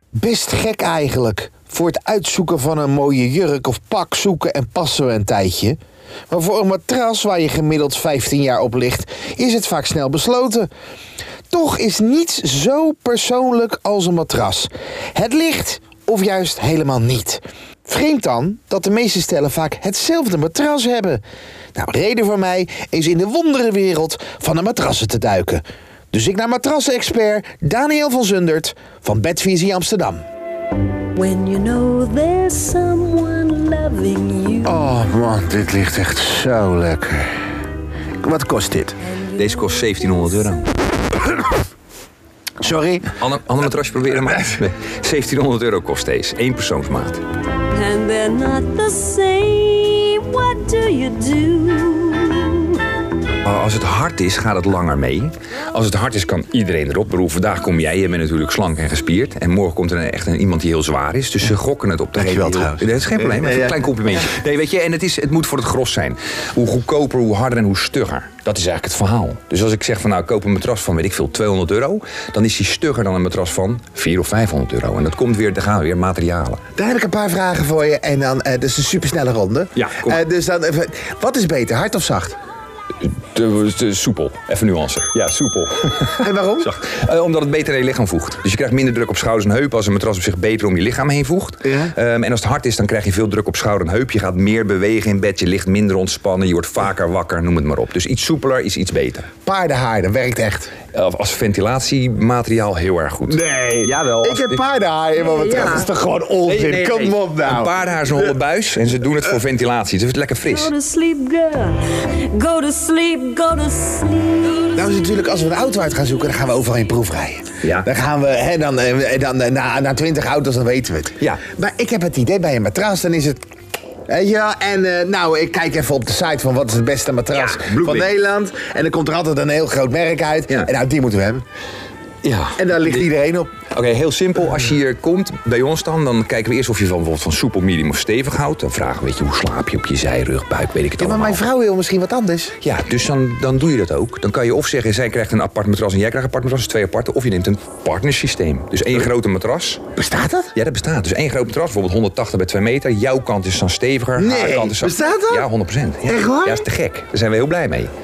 Best gek eigenlijk. Voor het uitzoeken van een mooie jurk of pak zoeken en passen we een tijdje. Maar voor een matras waar je gemiddeld 15 jaar op ligt, is het vaak snel besloten. Toch is niets zo persoonlijk als een matras. Het ligt of juist helemaal niet. Vreemd dan dat de meeste stellen vaak hetzelfde matras hebben. Nou, reden voor mij is in de wonderenwereld van de matrassen te duiken. Dus ik naar matrassen-expert Daniel van Zundert van Bedvisie Amsterdam. When you know there's someone loving you. Oh man, dit ligt echt zo lekker. Wat kost dit? Deze kost 1700 euro. Sorry? Ander, ander matrasje proberen maar. Nee, 1700 euro kost deze. Eén persoonsmaat. And they're not the same. What do you do? Oh, Als het hard is, gaat het langer mee. Als het hard is, kan iedereen erop. Ik Bedoel, vandaag kom jij, je bent natuurlijk slank en gespierd. En morgen komt er een- echt een, iemand die heel zwaar is. Dus ze gokken het op de Dankjewel hele- trouwens. Dat is geen probleem, even Nee, een ja. klein complimentje. Nee, weet je, en het, is, het moet voor het gros zijn. Hoe goedkoper, hoe harder en hoe stugger. Dat is eigenlijk het verhaal. Dus als ik zeg van nou, ik koop een matras van, weet ik veel, 200 euro. Dan is die stugger dan een matras van 400 of 500 euro. En dat komt weer, daar gaan we weer materialen. Daar heb ik een paar vragen voor je en dan, eh, dat is een supersnelle ronde. Ja, kom. Eh, dus dan even, wat is beter, hard of zacht? Te, te soepel. Even nuance. Ja, soepel. En waarom? Zacht. Eh, omdat het beter aan je lichaam voegt. Dus je krijgt minder druk op schouders en heupen als een matras op zich beter om je lichaam heen voegt. Ja. Ehm, en als het hard is, dan krijg je veel druk op schouder en heup. Je gaat meer bewegen in bed, je ligt minder ontspannen, je wordt vaker wakker, noem het maar op. Dus iets soepeler is iets beter. Paardenhaar, dat werkt echt. Of als ventilatiemateriaal heel erg goed. Nee. Jawel. Ik heb paardenhaar in mijn matras. Ja. Dat is toch gewoon onzin? Kom op nou. Een paardenhaar is een holle buis en ze doen het voor ventilatie. Dus het is lekker fris. Go to sleep, girl. Go to sleep, go to sleep. Nou is het natuurlijk, als we een auto uit gaan zoeken, dan gaan we overal in proefrijden. Ja. Dan gaan we, hè, dan, eh, dan, eh, na, na 20 auto's, dan weten we het. Ja. Maar ik heb het idee, bij een matras, dan is het... Weet je wel, en eh, nou, ik kijk even op de site van wat is het beste matras Bluewing. van Nederland. En dan komt er altijd een heel groot merk uit. Ja. En nou, die moeten we hebben. Ja. En daar ligt iedereen op. Oké, heel simpel. Als je hier komt bij ons dan, dan kijken we eerst of je van bijvoorbeeld van soepel, medium of stevig houdt. Dan vragen we, weet je, hoe slaap je op je zij, rug, buik, weet ik het Ja, maar allemaal. mijn vrouw wil misschien wat anders. Ja, dus dan, dan doe je dat ook. Dan kan je of zeggen, zij krijgt een apart matras en jij krijgt een apart matras, dus twee aparte. Of je neemt een partnersysteem. Dus één grote matras. Bestaat dat? Ja, dat bestaat. Dus één groot matras, bijvoorbeeld 180 bij 2 meter. Jouw kant is dan steviger, Nee, haar kant is dan... bestaat dat? Ja, 100 Ja. Echt waar? Ja, is te gek. Daar zijn we heel blij mee.